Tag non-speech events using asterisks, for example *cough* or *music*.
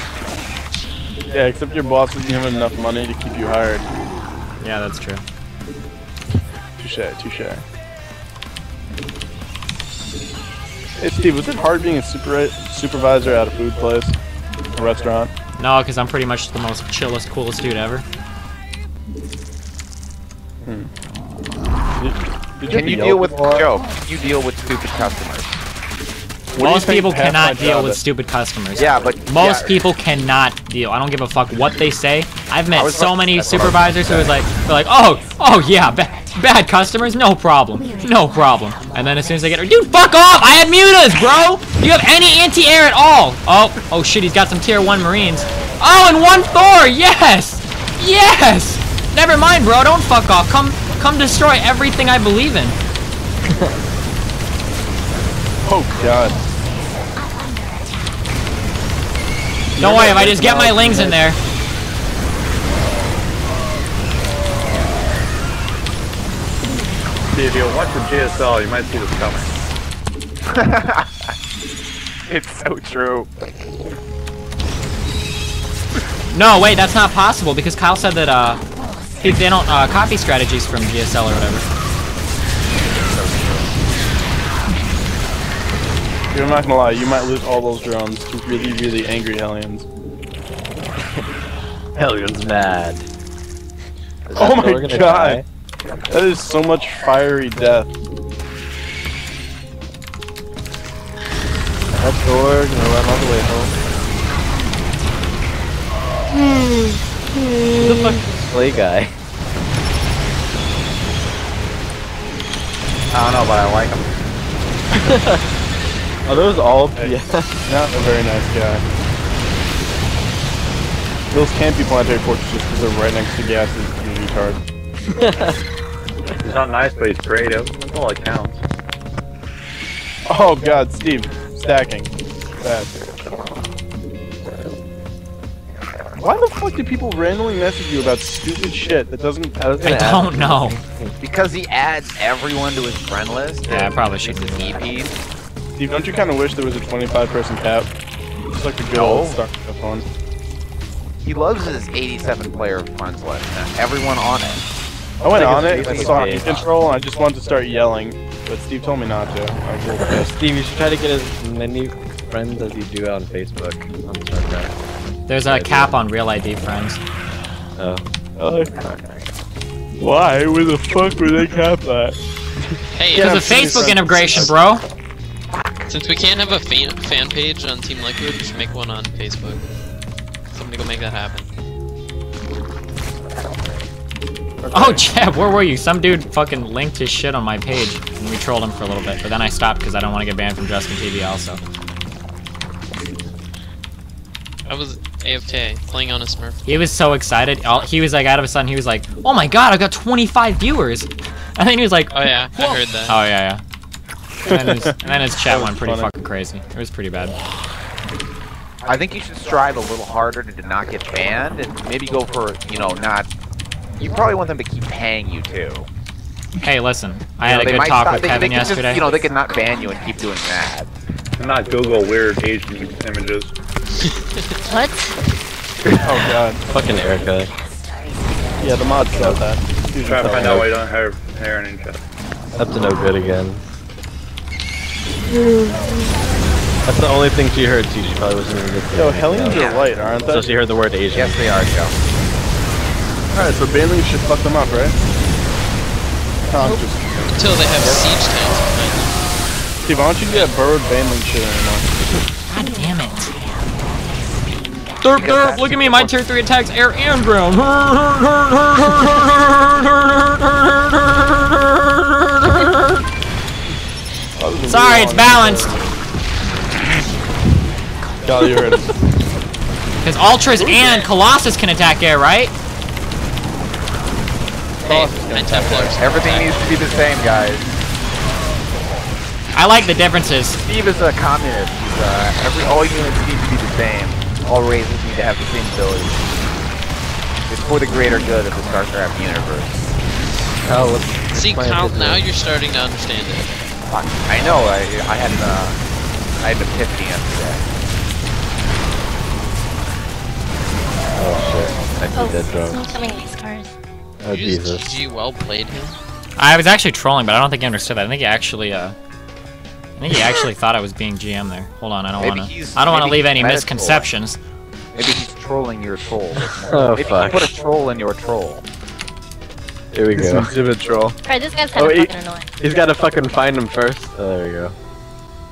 Yeah, except your boss doesn't have enough money to keep you hired. Yeah, that's true. Touche, touche. Hey Steve, was it hard being a super supervisor at a food place, a restaurant? No, because I'm pretty much the most chillest, coolest dude ever. Hmm. Did, did Can have you deal with at people a lot? Joe? Can you deal with stupid customers? What Most people cannot deal with is? stupid customers. Yeah, but Most yeah, people cannot deal. I don't give a fuck what they say. I've met so about- many that's what I was supervisors who gonna like, they're like, oh, oh yeah, ba- bad customers, no problem, no problem. And then as soon as they get, dude, fuck off! I had mutas, bro. You have any anti-air at all? Oh, oh shit, he's got some tier one marines. Oh, and one Thor, yes, yes. Never mind, bro. Don't fuck off. Come, come destroy everything I believe in. *laughs* Oh god. Don't worry, if I just get my lings in there. If you watch the GSL, you might see this coming. *laughs* It's so true. No, wait, that's not possible because Kyle said that uh, they they don't uh, copy strategies from GSL or whatever. I'm not gonna lie, you might lose all those drones to really, really angry Hellions. Hellion's *laughs* mad. Oh my God. die? That is so much fiery death. That door gonna run all the way home. Who the fuck is this play guy? I don't know, but I like them. *laughs* Are those all yeah. Not a very nice guy. Those can't be planetary fortresses because they're right next to gases, you retard. He's not nice, but he's creative. That's all that counts. Oh god, Steve, stacking. bad. Why the fuck do people randomly message you about stupid shit that doesn't? I, I don't know. Because he adds everyone to his friend list. Yeah, I probably increases shouldn't do EPs. Steve, don't you kind of wish there was a 25 person cap? Just like the good No. old StarCraft one. He loves his 87 player friends list. and Everyone on it. I went on it, I saw big. control, and I just wanted to start yelling, but Steve told me not to. I was a little pissed. Steve, you should try to get as many friends as you do on Facebook on StarCraft. There's a cap on real ID friends. Oh. Why? Where the fuck were they cap that? Hey, Yeah, There's a I'm seeing Facebook integration, bro. Since we can't have a fan, fan page on Team Liquid, we should make one on Facebook. Somebody go make that happen. *laughs* Oh, Jeb, where were you? Some dude fucking linked his shit on my page, and we trolled him for a little bit. But then I stopped because I don't want to get banned from Justin TV also. I was AFK, playing on a Smurf. He was so excited. All- He was like, out of a sudden, he was like, "Oh my god, I got 25 viewers!" *laughs* And then he was like, Oh yeah, I heard that. "Oh yeah, yeah." And then his, and then his chat went pretty funny. fucking crazy. It was pretty bad. I think you should strive a little harder to not get banned and maybe go for, you know, not. You probably want them to keep paying you too. Hey, listen, I You had know, a good talk stop- with they- Kevin they could just, yesterday. you know, they could not ban you and keep doing that. And not Google weird Asian images. What? Oh god. Fucking Erica. Yeah, the mods said that. Dude, Try to find out why you don't have hair in chat. Up to no good again. That's the only thing she heard too. She probably wasn't even listening. Yo, to anything Hellions else. are light, aren't they? So she heard the word Asian. Yes, they are, Joe. Alright, so Bailey should fuck them up, right? No, I'm just... Until they have siege tanks behind them. Steve, why don't you do that bird Baneling shit anymore? God damn it. Derp, derp, look at me, my tier 3 attacks air and ground. *laughs* Sorry, it's balanced. God, you heard it. Because Ultras and Colossus can attack air, right? Hey, my Templars. Everything needs to be the same, guys. I like the differences. Steve is a communist. He's, uh, every all units need to be the same. All races need to have the same abilities. It's for the greater good of the StarCraft universe. Oh, what's See, my Kyle, opinion? now you're starting to understand it. Fuck, I know. I I had an uh, I had an epiphany yesterday. Oh shit. I Oh, see dead drone. someone's coming in these cars. Oh you Jesus. GG well played him. I was actually trolling, but I don't think he understood that. I think he actually, uh, I think he actually *laughs* thought I was being GM there. Hold on, I don't Maybe want to. I don't want to leave any meta trolling. misconceptions. Maybe he's trolling your troll. *laughs* Oh, Maybe fuck. you put a troll in your troll. Here we go. Exhibit troll. Alright, this guy's kind Oh, of he- fucking annoying. He's got to fucking find him first. Oh, there we go.